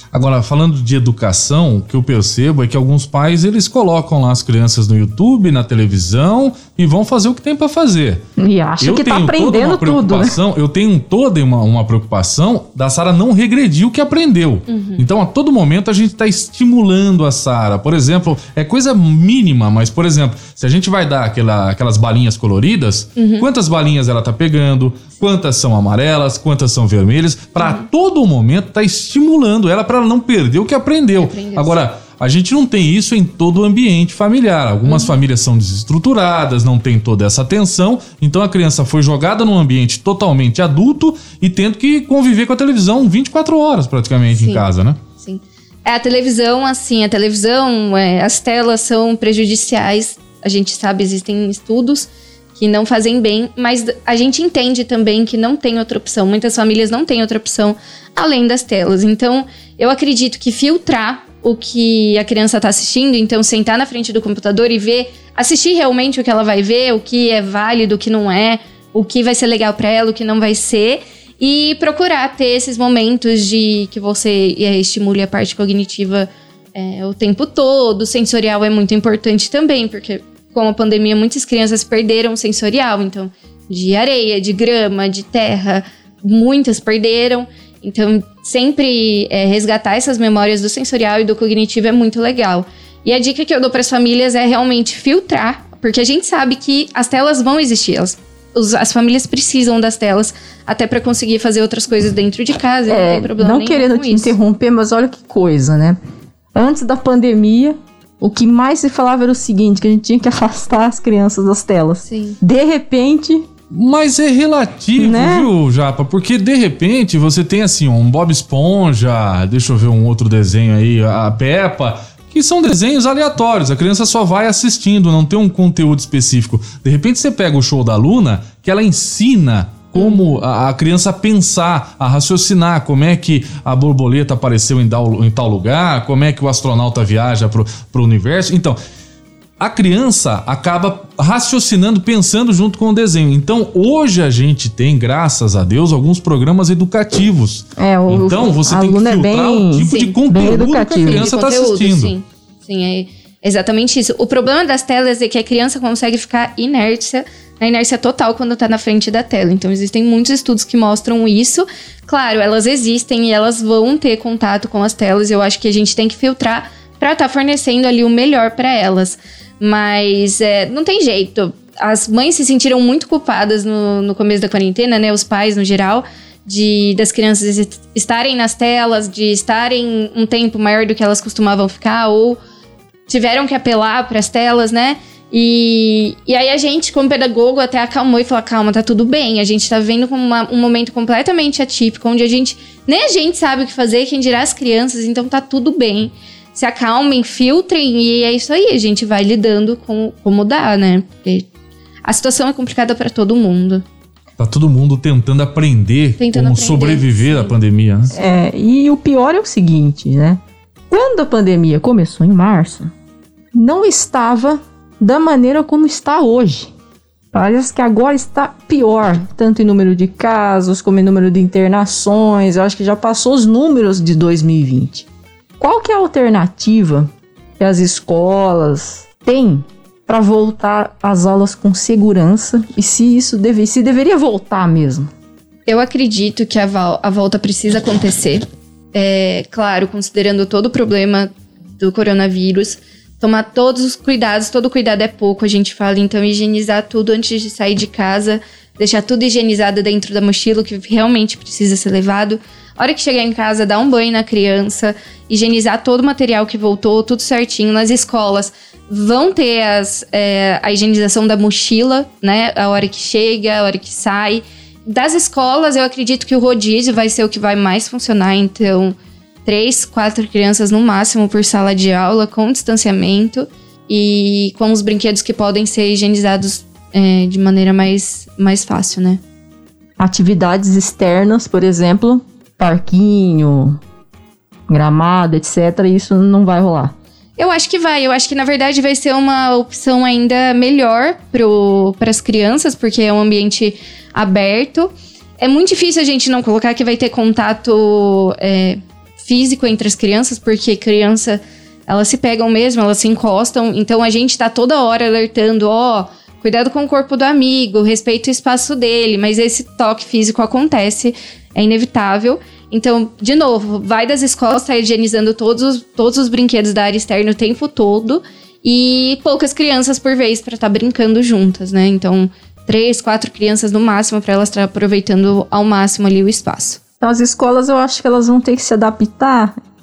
Agora, falando de educação, o que eu percebo é que alguns pais eles colocam lá as crianças no YouTube, na televisão e vão fazer o que tem pra fazer. E acha eu que tá aprendendo uma tudo, né? Eu tenho toda uma, uma preocupação da Sara não regredir o que aprendeu. Uhum. Então, a todo momento, a gente tá estimulando a Sara. Por exemplo, é coisa mínima, mas, por exemplo, se a gente vai dar aquela, aquelas balinhas coloridas, Uhum. quantas balinhas ela tá pegando, quantas são amarelas, quantas são vermelhas, pra Uhum. todo momento tá estimulando ela pra ela não perder o que aprendeu. aprendeu, Agora, a gente não tem isso em todo o ambiente familiar. Algumas famílias são desestruturadas, não tem toda essa atenção. Então a criança foi jogada num ambiente totalmente adulto e tendo que conviver com a televisão 24 horas praticamente em Sim. casa, né? Sim. É, a televisão, assim, a televisão, é, as telas são prejudiciais a gente sabe existem estudos que não fazem bem, mas a gente entende também que não tem outra opção. Muitas famílias não têm outra opção além das telas. Então, eu acredito que filtrar o que a criança está assistindo, então sentar na frente do computador e ver, assistir realmente o que ela vai ver, o que é válido, o que não é, o que vai ser legal para ela, o que não vai ser, e procurar ter esses momentos de que você é, estimule a parte cognitiva é, o tempo todo. O sensorial é muito importante também, porque com a pandemia muitas crianças perderam o sensorial, então de areia, de grama, de terra, muitas perderam. Então, sempre é, resgatar essas memórias do sensorial e do cognitivo é muito legal. E a dica que eu dou para as famílias é realmente filtrar, porque a gente sabe que as telas vão existir, elas, as famílias precisam das telas até para conseguir fazer outras coisas dentro de casa. É, não tem problema não querendo te isso. interromper, mas olha que coisa, né? Antes da pandemia, o que mais se falava era o seguinte, que a gente tinha que afastar as crianças das telas. Sim. De repente, Mas é relativo, Né? viu, Japa? Porque de repente você tem assim, um Bob Esponja, deixa eu ver um outro desenho aí, a Peppa, que são desenhos aleatórios. A criança só vai assistindo, não tem um conteúdo específico. De repente você pega o show da Luna, que ela ensina como a, criança pensar, a raciocinar, como é que a borboleta apareceu em tal, lugar, como é que o astronauta viaja pro, pro universo. Então, a criança acaba raciocinando, pensando junto com o desenho. Então, hoje a gente tem, graças a Deus, alguns programas educativos. É, o- então, você tem que é filtrar bem- o tipo sim, de bem conteúdo que a criança está assistindo. Sim, sim, é exatamente isso. O problema das telas é que a criança consegue ficar inércia, na inércia total quando tá na frente da tela. Então, existem muitos estudos que mostram isso. Claro, elas existem e elas vão ter contato com as telas. Eu acho que a gente tem que filtrar para estar fornecendo ali o melhor para elas. Mas é, não tem jeito. As mães se sentiram muito culpadas no, no começo da quarentena, né? Os pais no geral de das crianças est- estarem nas telas, de estarem um tempo maior do que elas costumavam ficar, ou tiveram que apelar para as telas, né? E, e aí a gente, como pedagogo, até acalmou e falou: calma, tá tudo bem. A gente tá como uma- um momento completamente atípico, onde a gente. Nem a gente sabe o que fazer, quem dirá as crianças, então tá tudo bem. Se acalmem, filtrem, e é isso aí. A gente vai lidando com como dá, né? Porque a situação é complicada para todo mundo. Tá todo mundo tentando aprender Tentando como aprender, sobreviver à sim. pandemia, né? É, e o pior é o seguinte, né? Quando a pandemia começou em março, não estava da maneira como está hoje. Parece que agora está pior, tanto em número de casos como em número de internações. Eu acho que já passou os números de 2020. Qual que é a alternativa que as escolas têm para voltar às aulas com segurança e se isso deve, se deveria voltar mesmo? Eu acredito que a, a volta precisa acontecer. É, claro, considerando todo o problema do coronavírus, tomar todos os cuidados, todo cuidado é pouco, a gente fala, então higienizar tudo antes de sair de casa, deixar tudo higienizado dentro da mochila, que realmente precisa ser levado. Hora que chegar em casa, dar um banho na criança, higienizar todo o material que voltou, tudo certinho. Nas escolas vão ter as, é, a higienização da mochila, né? A hora que chega, a hora que sai. Das escolas, eu acredito que o rodízio vai ser o que vai mais funcionar, então três, quatro crianças no máximo por sala de aula, com distanciamento e com os brinquedos que podem ser higienizados é, de maneira mais, mais fácil, né? atividades externas, por exemplo, parquinho, gramado, etc. Isso não vai rolar. Eu acho que vai. Eu acho que na verdade vai ser uma opção ainda melhor para as crianças, porque é um ambiente aberto. É muito difícil a gente não colocar que vai ter contato é, físico entre as crianças, porque criança elas se pegam mesmo, elas se encostam. Então a gente tá toda hora alertando, ó, cuidado com o corpo do amigo, respeita o espaço dele, mas esse toque físico acontece, é inevitável. Então, de novo, vai das escolas, tá higienizando todos os, todos os brinquedos da área externa o tempo todo. E poucas crianças por vez para estar brincando juntas, né? Então, três, quatro crianças no máximo para elas estar aproveitando ao máximo ali o espaço. Então, as escolas, eu acho que elas vão ter que se adaptar